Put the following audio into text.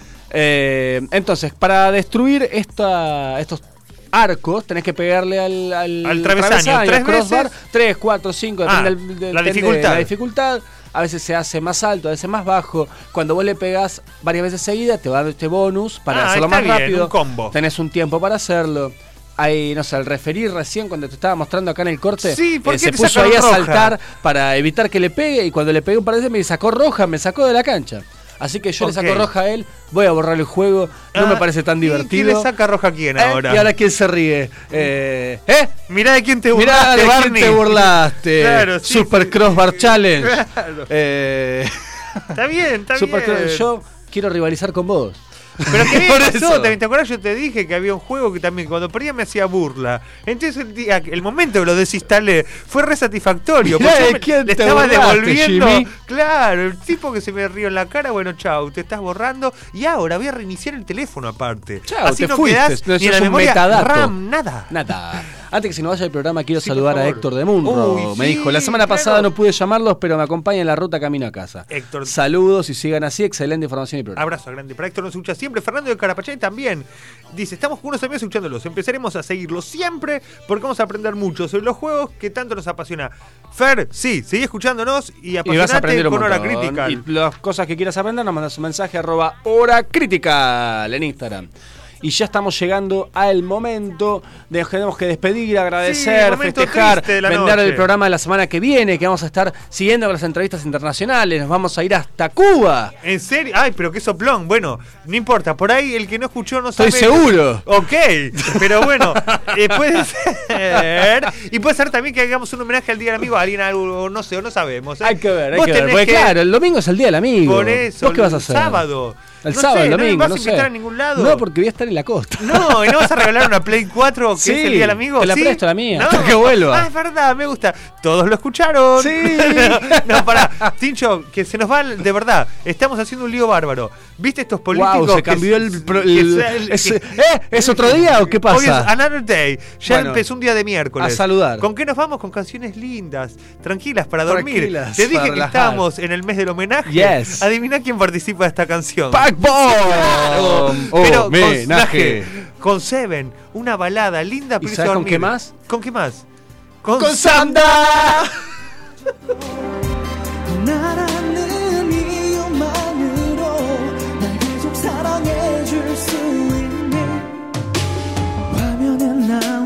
Eh, entonces, para destruir esta, estos arcos, tenés que pegarle al, al, Al travesaño, tres crossbar. veces. 3, 4, 5, Ah, depende, del- la depende dificultad. de la dificultad. A veces se hace más alto, a veces más bajo. Cuando vos le pegás varias veces seguidas, te va a dar este bonus para Ah, hacerlo está más bien, rápido. un combo. Tenés un tiempo para hacerlo. Ahí, no sé, al referir recién cuando te estaba mostrando acá en el corte, eh, Sí, ¿por qué se te puso sacaron ahí a roja? saltar para evitar que le pegue y cuando le pegué un par de veces me sacó roja, me sacó de la cancha. Así que yo Ok. le saco roja a él, voy a borrar el juego, no Ah, me parece tan ¿y quién divertido. le saca roja a quién ¿Eh? ahora? Y ahora quién se ríe. Eh, ¿eh? Mirá de quién te Mirá, burlaste. de bar Kenny. te burlaste. Claro, sí, Super sí, Cross Bar sí. Challenge. Claro. Eh, Está bien, está Super bien. Cross- Yo quiero rivalizar con vos. Pero qué bien Por pasó, eso. también, ¿te acuerdas? Yo te dije que había un juego que también cuando perdía me hacía burla. Entonces el, día- el momento que lo desinstalé fue re satisfactorio. Mirá porque yo de me- quién le te estaba burlaste, devolviendo. Jimmy. Claro, el tipo que se me rió en la cara, bueno, chau, te estás borrando. Y ahora voy a reiniciar el teléfono aparte. Chau, Así te no fuiste, quedás no ni en la sos un memoria metadato. RAM, nada. Nada. Antes que se nos vaya el programa, quiero Sí, por saludar a favor. Héctor de Munro. Uy, me sí, dijo, la semana claro. pasada no pude llamarlos, pero me acompaña en la ruta camino a casa. Héctor. Saludos y sigan así, excelente información y programa. Abrazo grande para Héctor, nos escucha siempre. Fernando de Carapachay también dice: Estamos con unos amigos escuchándolos. Empezaremos a seguirlos siempre porque vamos a aprender mucho sobre los juegos que tanto nos apasiona. Fer, sí, seguí escuchándonos y Y vas apasionate a aprender un con Hora montón. Crítica. Y las cosas que quieras aprender, nos mandas un mensaje arroba hora crítica en Instagram. y ya estamos llegando al momento de tenemos que despedir, Sí, agradecer, momento festejar, triste de la vender noche. el programa de la semana que viene, que vamos a estar siguiendo con las entrevistas internacionales, nos vamos a ir hasta Cuba. ¿En serio? Ay, pero qué soplón. Bueno, no importa. Por ahí el que no escuchó no sabe. Estoy seguro. Ok, pero bueno, eh, puede ser. Y puede ser también que hagamos un homenaje al Día del Amigo a alguien, algo, no sé, o no sabemos. Hay que Hay que ver, porque claro, el domingo es el día del amigo. Por eso, ¿Vos qué vas a el hacer? sábado. El No sábado, sé, el no me domingo. vas a sé. invitar a ningún lado. No, porque voy a estar en la costa. No, ¿y no vas a regalar una Play 4 que Sí, es el Día del Amigo? te la ¿Sí? presto, la mía, No. hasta que vuelva. Ah, es verdad, me gusta. Todos lo escucharon. Sí. no, pará. Tincho, que se nos va, el- de verdad, estamos haciendo un lío bárbaro. ¿Viste estos políticos? Wow, se que- cambió el. pro- que el- sea el- es, que- ¿eh? ¿Es otro día o qué Hoy es pasa? another day. Ya Bueno, empezó un día de miércoles. a saludar. ¿Con qué nos vamos? Con canciones lindas, tranquilas para dormir. Tranquilas, Te dije para que relajar. estábamos en el mes del homenaje. Yes. Adivina quién participa de esta canción. Claro. Pero Oh, Homenaje. con Snaje, con Seven, una balada linda. para irse a sabes con dormir. qué más? ¿Con qué más? Con, Sanda. Sanda.